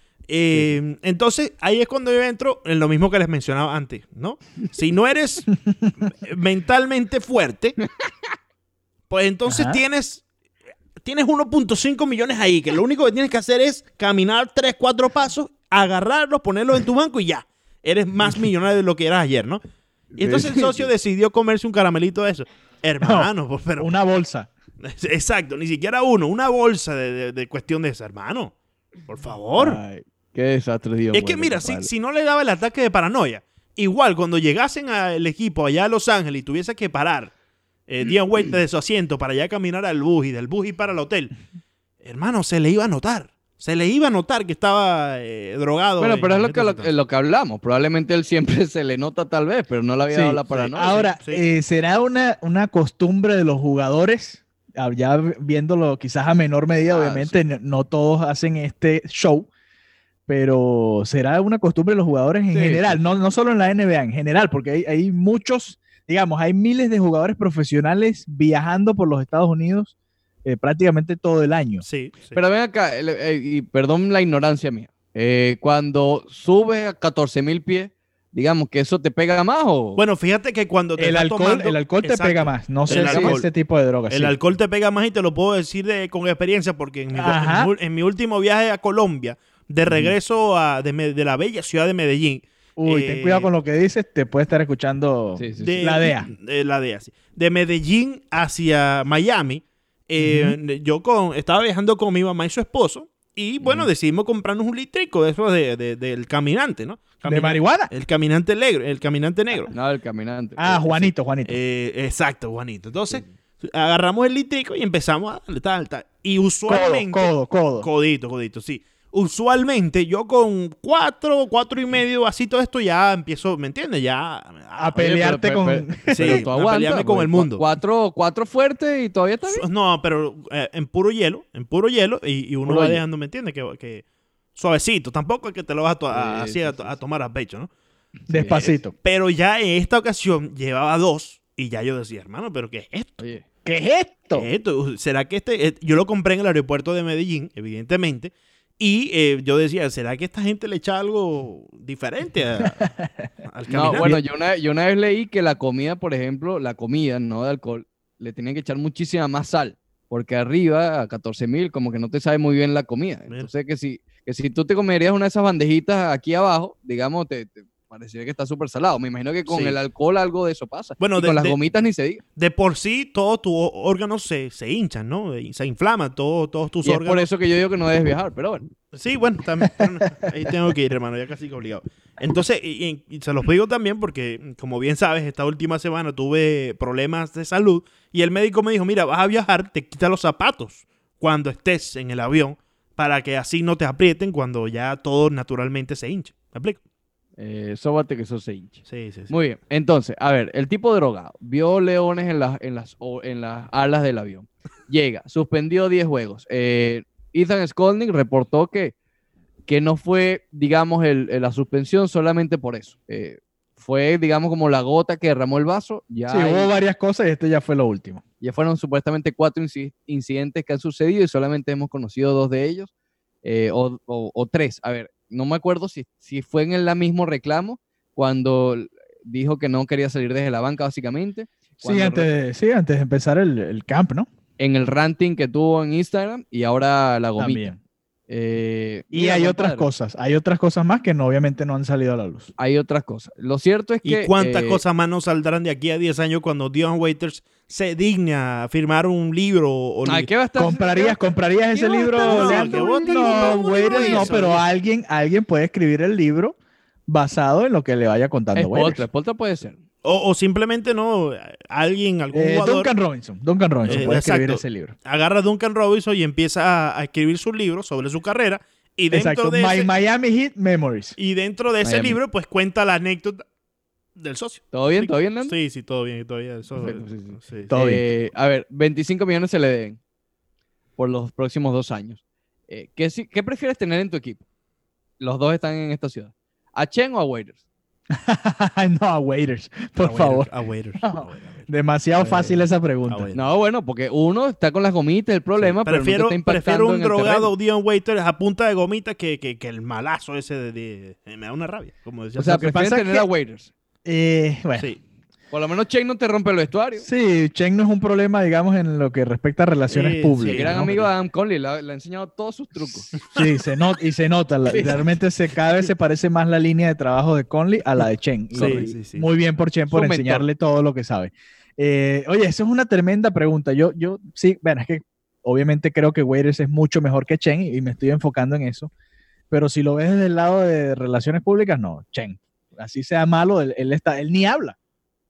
Eh, Entonces, ahí es cuando yo entro en lo mismo que les mencionaba antes, ¿no? Si no eres mentalmente fuerte, pues entonces Ajá. tienes tienes 1.5 millones ahí, que lo único que tienes que hacer es caminar 3, 4 pasos, agarrarlos, ponerlos en tu banco y ya. Eres más millonario de lo que eras ayer, ¿no? Y entonces el socio decidió comerse un caramelito de eso. Hermano, pues, pero... Una bolsa. Exacto, ni siquiera uno, una bolsa de, de- de cuestión de esa, hermano. Por favor. Ay, qué desastre, Dios. es que bueno, mira, si, compadre. si no le daba el ataque de paranoia, igual cuando llegasen al equipo allá a Los Ángeles y tuviese que parar, eh, dieran vueltas de su asiento para allá caminar al bus y del bus y para el hotel, hermano, se le iba a notar. Se le iba a notar que estaba eh, drogado. Bueno, en- pero es en lo que, estos lo, entonces. lo que hablamos. Probablemente él siempre se le nota, tal vez, pero no le había Sí, dado la sí. paranoia. Ahora, sí. Ah, eh, ¿será una, una costumbre de los jugadores? Ah, Ya viéndolo quizás a menor medida, Ah, obviamente no, no todos hacen este show, pero será una costumbre de los jugadores en Sí, general, No, no solo en la NBA, en general, porque hay, hay muchos, digamos, hay miles de jugadores profesionales viajando por los Estados Unidos eh, prácticamente todo el año. Sí, sí. Pero ven acá, el- eh, y perdón la ignorancia mía. eh, cuando subes a 14 mil pies, digamos que eso te pega más o. bueno, fíjate que cuando te El estás alcohol, tomando- el alcohol te Exacto. pega más, no sé El si alcohol. ese tipo de drogas. El sí. alcohol te pega más y te lo puedo decir de- con experiencia porque en mi, Ajá. en mi- en mi último viaje a Colombia, de regreso a, de, Me- de la bella ciudad de Medellín, Uy, eh, ten cuidado con lo que dices, te puede estar escuchando. Sí, sí, sí. de, La DEA. de la DEA, sí. De Medellín hacia Miami, eh, yo con, estaba viajando con mi mamá y su esposo y bueno, decidimos comprarnos un litrico de esos de- de- del caminante, ¿no? ¿De Camina- marihuana? El caminante negro, el caminante negro. No, el caminante. Ah, Sí, Juanito, Juanito. Eh, exacto, Juanito. Entonces, agarramos el litrico y empezamos a darle tal, tal. Y usualmente... codo, codo, codo. Codito, codito, sí. Usualmente yo con cuatro, cuatro y medio vasito de esto ya empiezo, ¿me entiendes? Ya a- A pelearte pero- con. sí, Ah, pero tú a aguantas, pelearme con pues, el mundo. cu- Cuatro, cuatro fuertes y todavía está bien. Su- No, pero eh, en puro hielo, en puro hielo y, y uno Puro va hielo. dejando, ¿me entiendes? Que, que suavecito, tampoco es que te lo vas a, to- Sí, a- así sí, a, sí, to- a sí. tomar a pecho, ¿no? Despacito. Pero ya en esta ocasión llevaba dos y ya yo decía, hermano, pero ¿qué es esto? Oye, ¿Qué es esto? ¿Qué es esto? Eh, ¿Será que este? eh, Yo lo compré en el aeropuerto de Medellín, evidentemente. Y eh, yo decía, ¿será que esta gente le echa algo diferente a- al no, caminante? bueno, yo una, yo una vez leí que la comida, por ejemplo, la comida, no de alcohol, le tenían que echar muchísima más sal. Porque arriba, a 14 mil, como que no te sabe muy bien la comida. Mira. Entonces, que si, que si tú te comerías una de esas bandejitas aquí abajo, digamos, te, te parecería que está súper salado. Me imagino que con Sí. el alcohol algo de eso pasa. Bueno, Y de- con las de- gomitas ni se diga. De por sí, todos tus ó- órganos se, se hinchan, ¿no? Y Se inflaman todo- todos tus Y es órganos. por eso que yo digo que no debes viajar, pero bueno. Pues Sí, bueno, también. pero no, ahí tengo que ir, hermano, ya casi que obligado. Entonces, y, y- y se los digo también porque, como bien sabes, esta última semana tuve problemas de salud y el médico me dijo, mira, vas a viajar, te quita los zapatos cuando estés en el avión para que así no te aprieten cuando ya todo naturalmente se hinche. ¿Me explico? Eh, sóbate que eso se hincha. Sí, sí, sí. Muy bien. Entonces, a ver, el tipo drogado vio leones en las, en las, o- en las alas del avión. Llega, suspendió 10 juegos. Eh, Ethan Skolnick reportó que, que no fue, digamos, el- el- la suspensión solamente por eso. Eh, fue, digamos, como la gota que derramó el vaso. Ya, Sí, hubo varias cosas y este ya fue lo último. ya fueron supuestamente cuatro inci- incidentes que han sucedido y solamente hemos conocido dos de ellos, eh, o, o- o tres. A ver, no me acuerdo si, si fue en el mismo reclamo cuando l- dijo que no quería salir desde la banca, básicamente. Sí cuando antes, re- de, sí, antes de empezar el, el camp, ¿no? En el ranting que tuvo en Instagram y ahora la gomita. También. Eh, Y mira, hay otras compadre, cosas, hay otras cosas más que no, obviamente no han salido a la luz. Hay otras cosas. Lo cierto es ¿Y que... cuántas eh, cosas más nos saldrán de aquí a 10 años cuando Dion Waiters se digna a firmar un libro o ay, ¿qué va a estar- ¿Comprarías, comprarías ¿Qué ese va a libro? estar No, Leandro? haciendo que un voten, libro? No, no, no, Waiters, no, no, eso, pero no. alguien, alguien puede escribir el libro basado en lo que le vaya contando Spoltra, Waiters. Spoltra puede ser. O, o simplemente no, alguien, algún Eh, jugador Duncan Robinson, Duncan Robinson Eh, puede escribir exacto. ese libro. agarra a Duncan Robinson y empieza a, a escribir su libro sobre su carrera y dentro Exacto, de My ese, Miami Heat Memories. y dentro de ese Miami. libro pues cuenta la anécdota del socio. ¿Todo bien? ¿Todo bien, Leandro? Sí, sí, todo bien, todo bien. eso- Perfecto, sí, sí. sí, sí. Todo bien. Eh, A ver, 25 millones se le deben. por los próximos dos años. Eh, ¿qué, si- ¿Qué prefieres tener en tu equipo? Los dos están en esta ciudad. ¿A Chen o a Waiters? no, a waiters, por A waiters, favor. A waiters. No. a waiters, a waiters. Demasiado Eh, fácil esa pregunta. a waiters. No, bueno, porque uno está con las gomitas, el problema, pero no te prefiero, está impactando prefiero un en el terreno. drogado Dion Waiters a punta de gomita que, que, que el malazo ese de, de- eh, Me da una rabia, como decía. O sea, Lo que prefieres pasa es tener que- a Waiters. Eh, bueno, sí. sí. Por lo menos Chen no te rompe el vestuario. Chen no es un problema, digamos, en lo que respecta a relaciones Sí, sí, El públicas. gran ¿no? amigo de Adam Conley le ha, le ha enseñado todos sus trucos. Sí, se nota, y se nota. la- Sí. Realmente se, cada vez se parece más la línea de trabajo de Conley a la de Chen. Y- Sí, sí, sí. Muy bien por Chen por Su mentor. enseñarle todo lo que sabe. Eh, oye, eso es una tremenda pregunta. Yo, yo sí, bueno, es que obviamente creo que Waiters es mucho mejor que Chen y, y me estoy enfocando en eso. Pero si lo ves desde el lado de relaciones públicas, no, Chen. Así sea malo, él, él está, él ni habla.